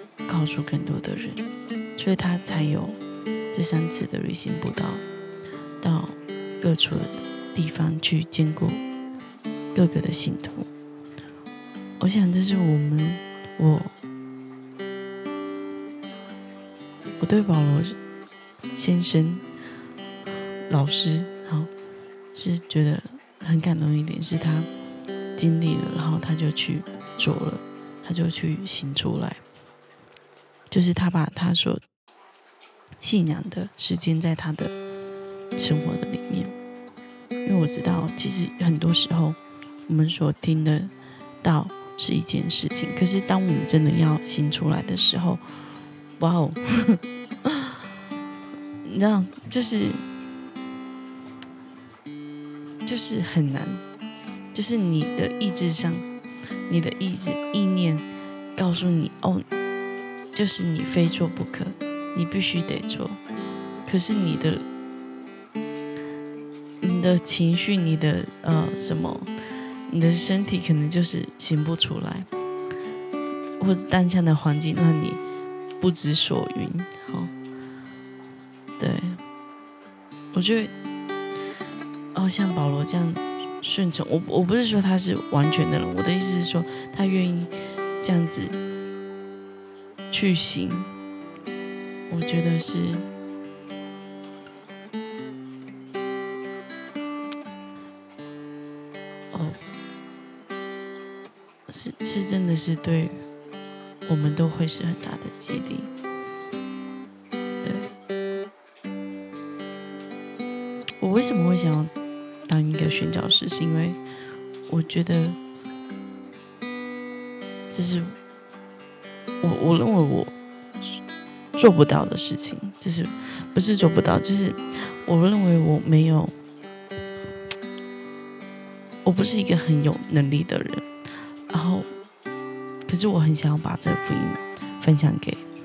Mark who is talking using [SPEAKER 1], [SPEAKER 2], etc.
[SPEAKER 1] 告诉更多的人，所以他才有这三次的旅行步道，到各处的地方去兼顾各个的信徒。我想这是我们我我对保罗先生。老师，好，是觉得很感动一点，是他经历了，然后他就去做了，他就去行出来，就是他把他所信仰的时间在他的生活的里面，因为我知道，其实很多时候我们所听的到是一件事情，可是当我们真的要行出来的时候，哇哦，你知道，就是。就是很难，就是你的意志上，你的意志意念告诉你哦，就是你非做不可，你必须得做。可是你的你的情绪，你的呃什么，你的身体可能就是行不出来，或者当下的环境让你不知所云。好，对，我觉得。哦，像保罗这样顺从，我我不是说他是完全的人，我的意思是说他愿意这样子去行，我觉得是，是真的是对我们都会是很大的激励。对，我为什么会想要？当一个宣教师，是因为我觉得这是我我认为我做不到的事情，就是不是做不到，就是我认为我没有，我不是一个很有能力的人，是我很想要把这福音分享给